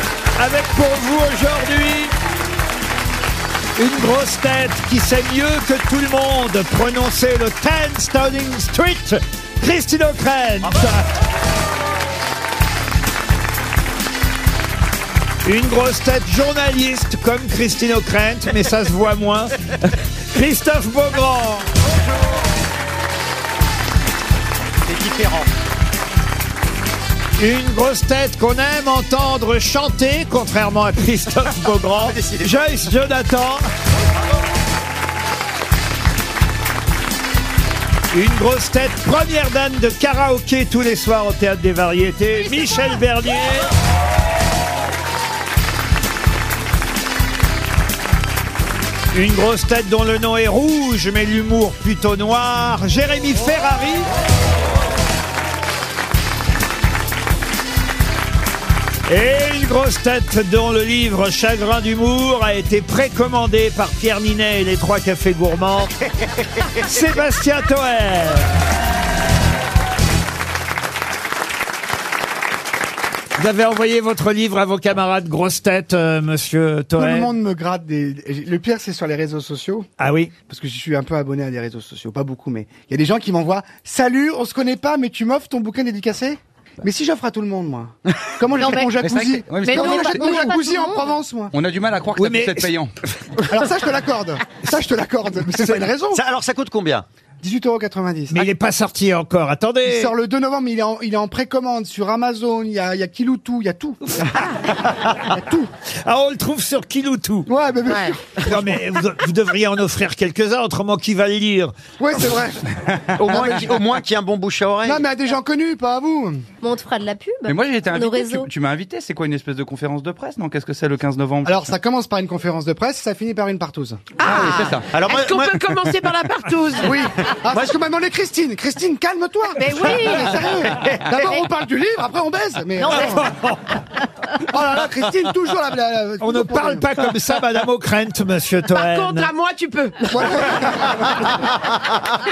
avec pour vous aujourd'hui une grosse tête qui sait mieux que tout le monde prononcer le 10 Downing Street, Christine O'Krent. Une grosse tête journaliste comme Christine O'Krent, mais ça se voit moins. Christophe Beaugrand. C'est différent. Une grosse tête qu'on aime entendre chanter, contrairement à Christophe Beaugrand, Joyce Jonathan. Une grosse tête, première dame de karaoké tous les soirs au Théâtre des Variétés, Michel Bernier. Une grosse tête dont le nom est rouge, mais l'humour plutôt noir, Jérémy Ferrari. Et une grosse tête dont le livre Chagrin d'humour a été précommandé par Pierre Ninet et les trois cafés gourmands, Sébastien Toer. Vous avez envoyé votre livre à vos camarades grosses têtes, euh, monsieur Tout le Toer. monde me gratte des. Le pire, c'est sur les réseaux sociaux. Ah oui Parce que je suis un peu abonné à des réseaux sociaux, pas beaucoup, mais il y a des gens qui m'envoient Salut, on se connaît pas, mais tu m'offres ton bouquin dédicacé Mais si j'offre à tout le monde, moi. Comment Non, j'achète mon mais- Mais c'est vrai jacuzzi que- ouais, mais c'est- Mais Comment non, j'achète pas- mon non, pas jacuzzi tout le en monde. Provence, moi On a du mal à croire que Oui, ça puisse mais- être payant. Alors ça, je te l'accorde. Ça, je te l'accorde. Mais c'est pas une raison. Ça- alors ça coûte combien 18,90€. Mais il n'est pas sorti encore, attendez. Il sort le 2 novembre, mais il est en, il est en précommande sur Amazon, il y a, il y a Kiloutou, il y a tout. Il y a tout. Ah, on le trouve sur Kiloutou. Ouais, mais bien Ouais. sûr. Non mais vous, vous devriez en offrir quelques-uns, autrement qui va les lire Ouais, c'est vrai. Au moins, qu'il- au moins qu'il y ait un bon bouche à oreille. Non, mais à des gens connus, pas à vous. Bon, on te fera de la pub. Mais moi j'ai été Nos invité. Tu, réseaux. tu m'as invité. C'est quoi une espèce de conférence de presse Non, qu'est-ce que c'est le 15 novembre Ah Alors, ça commence par une conférence de presse, ça finit par une partouze. Ah, oui, c'est ça. Alors moi, Est-ce qu'on moi- peut commencer par la partouze Oui. Ah, c'est ce que m'a demandé Christine. Christine, calme-toi. Mais oui. Non, mais sérieux. D'abord, on parle du livre, après, on baise. Mais, euh, Non, mais- Oh là là, Christine, toujours la. la- la- On ne parle pas comme ça, Madame O'Krent, Monsieur Toen. Par Euh, contre, à moi, tu peux.